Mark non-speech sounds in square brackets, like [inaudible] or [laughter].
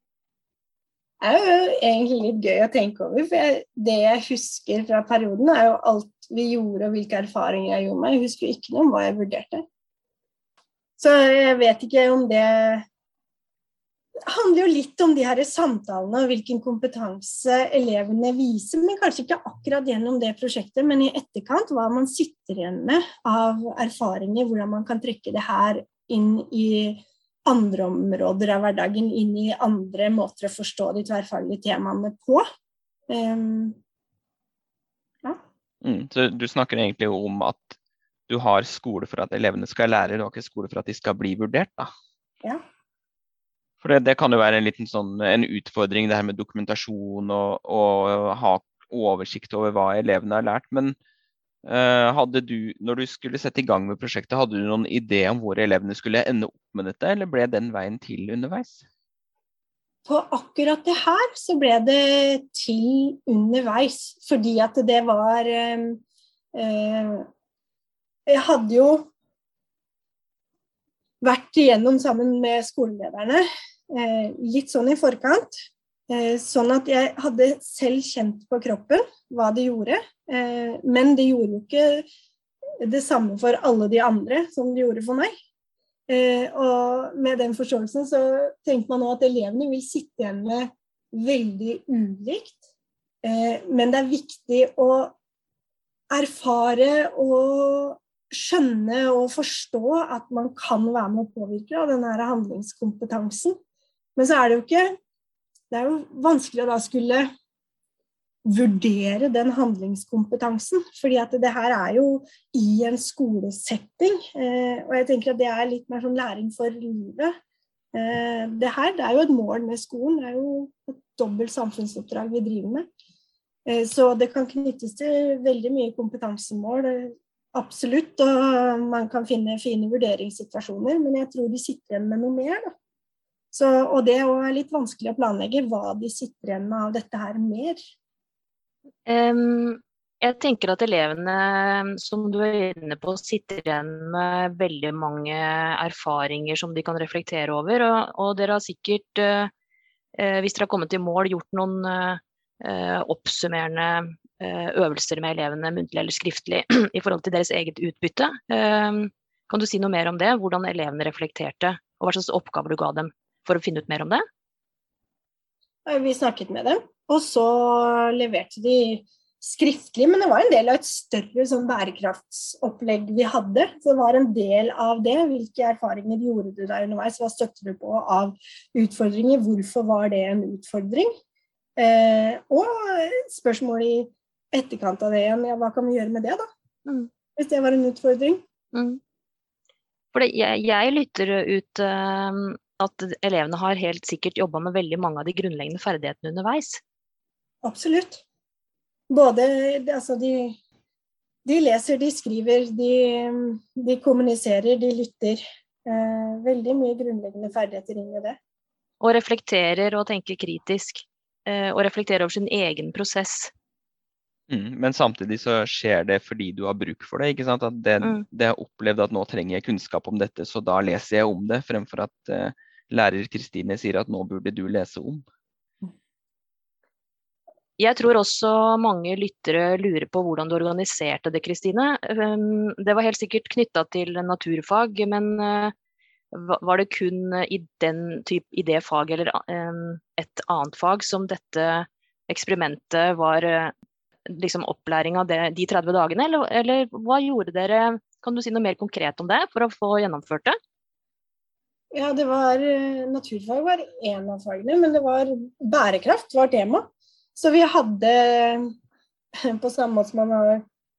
Det er jo egentlig litt gøy å tenke over. For jeg, det jeg husker fra perioden, er jo alt vi gjorde og hvilke erfaringer jeg gjorde meg. Jeg husker jo ikke noe om hva jeg vurderte. Så jeg vet ikke om det handler jo litt om de her samtalene og hvilken kompetanse elevene viser, men kanskje ikke akkurat gjennom det prosjektet, men i etterkant hva man sitter igjen med av erfaringer, hvordan man kan trekke det her inn i andre områder av hverdagen, inn i andre måter å forstå de tverrfaglige temaene på. Um, ja. Mm, så du snakker egentlig om at du har skole for at elevene skal lære, du har ikke skole for at de skal bli vurdert, da? Ja. For det, det, kan jo være en liten sånn, en utfordring, det her med dokumentasjon og, og ha oversikt over hva elevene har lært. Men uh, hadde du, når du skulle sette i gang med prosjektet, hadde du noen idé om hvor elevene skulle ende opp med dette, eller ble den veien til underveis? På akkurat det her så ble det til underveis, fordi at det var uh, Jeg hadde jo vært igjennom sammen med skolelederne litt sånn i forkant. Eh, sånn at jeg hadde selv kjent på kroppen hva det gjorde. Eh, men det gjorde jo ikke det samme for alle de andre som det gjorde for meg. Og med den forståelsen så tenkte man nå at elevene vil sitte igjen med veldig ulikt. Men det er viktig å erfare og skjønne og forstå at man kan være med å påvirke av denne handlingskompetansen. Men så er det jo ikke Det er jo vanskelig å da skulle vurdere den handlingskompetansen. fordi at det her er jo i en skolesetting. Eh, og jeg tenker at det er litt mer sånn læring for livet. Eh, det her det er jo et mål med skolen. Det er jo et dobbelt samfunnsoppdrag vi driver med. Eh, så det kan knyttes til veldig mye kompetansemål. Absolutt. Og man kan finne fine vurderingssituasjoner. Men jeg tror de sitter igjen med noe mer. da. Så, og det er litt vanskelig å planlegge hva de sitter igjen med av dette her mer. Um, jeg tenker at elevene, som du er inne på, sitter igjen med veldig mange erfaringer som de kan reflektere over. Og, og dere har sikkert, uh, hvis dere har kommet i mål, gjort noen uh, oppsummerende uh, øvelser med elevene, muntlig eller skriftlig, [clears throat] i forhold til deres eget utbytte. Kan du si noe mer om det? Hvordan elevene reflekterte, og hva slags oppgaver du ga dem? For å finne ut mer om det? Vi snakket med dem, og så leverte de skriftlig, men det var en del av et større sånn bærekraftsopplegg vi hadde. Så det var en del av det. Hvilke erfaringer gjorde du der underveis? Hva støtter du på av utfordringer? Hvorfor var det en utfordring? Eh, og spørsmål i etterkant av det igjen, ja, hva kan vi gjøre med det, da? Mm. Hvis det var en utfordring. Mm. For jeg, jeg, lytter ut uh, at elevene har helt sikkert jobba med veldig mange av de grunnleggende ferdighetene underveis. Absolutt. Både altså de, de leser, de skriver, de, de kommuniserer, de lytter. Eh, veldig mye grunnleggende ferdigheter inn i det. Og reflekterer og tenker kritisk. Eh, og reflekterer over sin egen prosess. Mm, men samtidig så skjer det fordi du har bruk for det. ikke sant? At det, mm. det har opplevd at nå trenger jeg kunnskap om dette, så da leser jeg om det, fremfor at uh, lærer Kristine sier at nå burde du lese om. Jeg tror også mange lyttere lurer på hvordan du organiserte det, Kristine. Um, det var helt sikkert knytta til naturfag, men uh, var det kun i, type, i det faget eller um, et annet fag som dette eksperimentet var uh, liksom opplæring av de 30 dagene, eller, eller, hva gjorde dere? Kan du si noe mer konkret om det for å få gjennomført det? Ja, det var eh, Naturfag var én av fagene, men det var bærekraft var tema. Så vi hadde, [laughs] på samme måte som man har